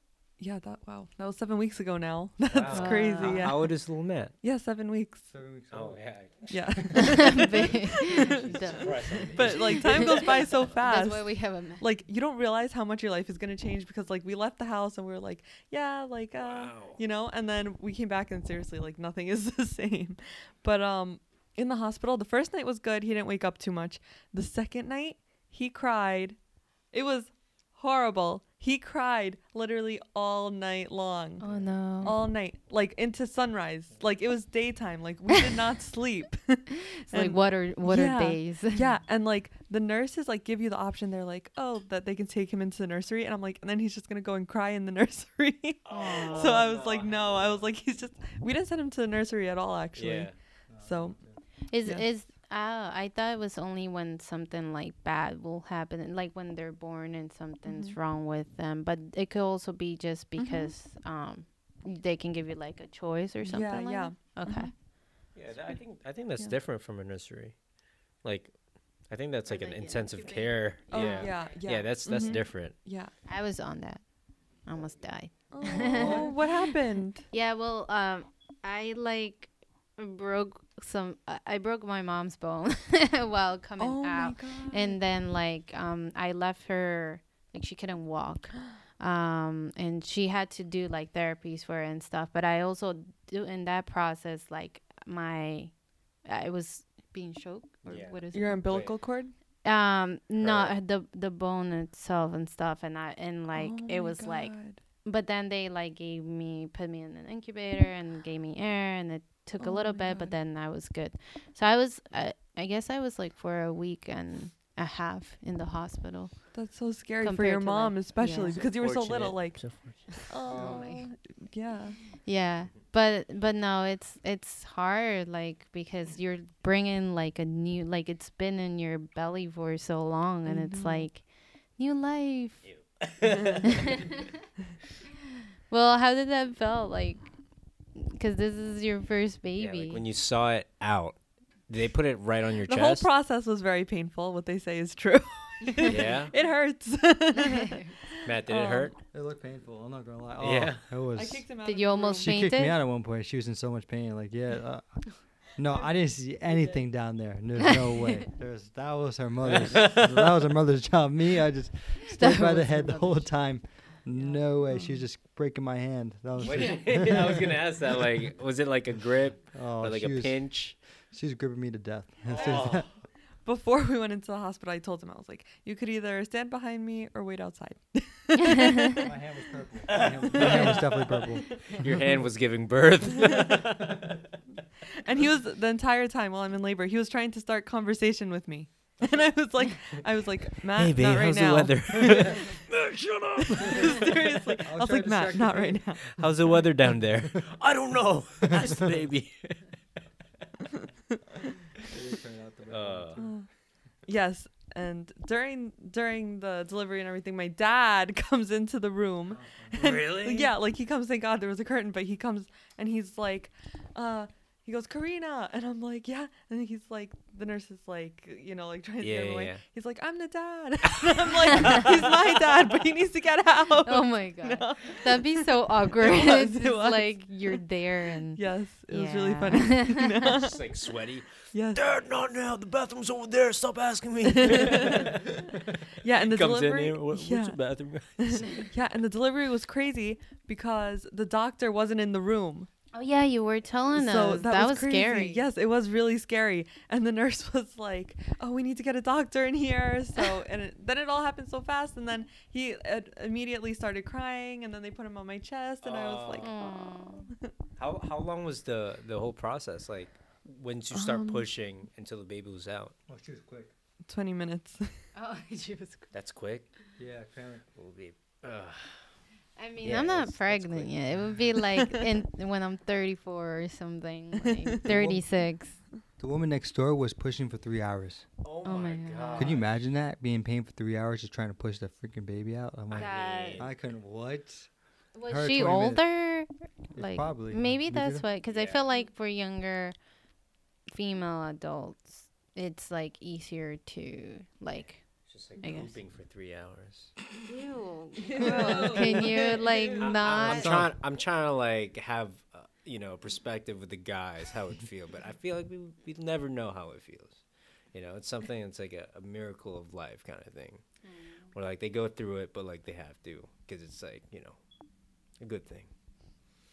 yeah, that wow, that was seven weeks ago now. That's Wow. crazy. Wow. Yeah, How old is little Matt? yeah, seven weeks. Oh yeah. Yeah, but like time goes by so fast. That's why we have a man. Like you don't realize how much your life is gonna change because like we left the house and we were like, yeah, like uh, Wow. you know, and then we came back and seriously like nothing is the same. But um in the hospital, the first night was good. He didn't wake up too much. The second night, he cried. It was horrible. He cried literally all night long. Oh no. All night, like into sunrise. Like it was daytime. Like we did not sleep. it's like what are what yeah. are days? yeah, and like the nurses like give you the option. They're like, oh, that they can take him into the nursery, and I'm like, and then he's just gonna go and cry in the nursery. oh, so I oh, was like, no, I was like, he's just. We didn't send him to the nursery at all, actually. Yeah. So Is Yeah. is oh, I thought it was only when something like bad will happen, like when they're born and something's Mhm. wrong with them. But it could also be just because um they can give you like a choice or something. yeah, like yeah. That? Okay. Mhm. Yeah, tha- I think I think that's Yeah. different from a nursery. Like, I think that's like an like an intensive incubator. care. Oh yeah. yeah, yeah. Yeah, that's that's Mhm. different. Yeah. I was on that. I almost died. Oh, what happened? Yeah, well, um, I like broke some. I I broke my mom's bone while coming oh out. my god. and then like um i left her like she couldn't walk um and she had to do like therapies for it and stuff but i also do in that process like my i was being choked or Yeah. what is your umbilical cord. it um no Her. the the bone itself and stuff and i and like Oh it my was like but then they like gave me put me in an incubator and gave me air and it took a Oh little my bit but then i was good so i was I, I guess i was like for a week and a half in the hospital That's so scary for your mom, like- especially yeah. because you were so little. Like, So oh, my yeah. yeah but but no it's it's hard like because you're bringing like a new like it's been in your belly for so long and it's Mhm. like new life well how did that feel like because this is your first Yeah, baby like when you saw it out, they put it right on your chest? The whole process was very painful. What they say is true. yeah. it hurts. Matt, did it Oh. hurt? It looked painful. I'm not gonna lie. Oh, Yeah. it was. I kicked him out. Did you the almost room. she kicked me out at one point. She was in so much pain. Like, yeah. Uh, no, I didn't see anything down there. There's no way. There's that was her mother's. that was her mother's job. Me, I just That stayed by the head the whole time. No way. She was mm. just breaking my hand. That was. What just- I was gonna ask that. Like, was it like a grip oh, or like she a was, pinch? She was gripping me to death. Oh. Before we went into the hospital, I told him I was like, "You could either stand behind me or wait outside." my hand was purple. My hand, my hand was definitely purple. Your hand was giving birth. And he was the entire time while I'm in labor, he was trying to start conversation with me. And I was like, I was like, Matt, hey, babe, not right how's now. the weather? Shut up. Seriously, I was like, Matt, not right now. How's the weather down there? I don't know. Ask the baby. Uh, Yes, and during during the delivery and everything, my dad comes into the room. and- Really? Yeah, like he comes. Thank God there was a curtain, but he comes and he's like, uh. He goes, Karina, and I'm like, yeah, and he's like, the nurse is like, you know, like trying to Yeah, get him yeah, away. yeah. He's like, I'm the dad. and I'm like, he's my dad, but he needs to get out. oh my god No. that'd be so awkward It was, it's it was. like you're there and Yes, it was really funny. You know? just like sweaty. yes. Dad, not now. The bathroom's over there. Stop asking me. Yeah, and the Comes delivery. in here. What, yeah, What's the bathroom? yeah, and the delivery was crazy because the doctor wasn't in the room. Oh yeah you were telling so us that, that, was, was, crazy. scary Yes, it was really scary. And the nurse was like, "Oh, we need to get a doctor in here." So, and it, then it all happened so fast. And then he uh, immediately started crying, and then they put him on my chest, and I was like, Aw. How how long was the the whole process? Like, when did you start Um, pushing until the baby was out? Oh, she was quick. 20 minutes. Oh, she was. That's quick. Yeah, apparently. Will be. Ugh. I mean, Yeah, I'm not that's- that's pregnant quick. yet. It would be like in when I'm 34 or something, like 36. The woman next door was pushing for three hours. Oh, Oh my my god. God. Could you imagine that? Being pain for three hours just trying to push the freaking baby out? I'm like, That- mean- I couldn't. What? Was Her she 20 minutes. older? Like probably. maybe that's that? why. Because I feel like for younger female adults, it's like easier to like. Just like I guess. pooping for three hours. Ew. Can you like I- I, not? am trying. I'm trying to like have uh, you know perspective with the guys how it feel, but I feel like we we never know how it feels. You know, it's something that's like a, a miracle of life kind of thing, where like they go through it, but like they have to because it's like you know a good thing,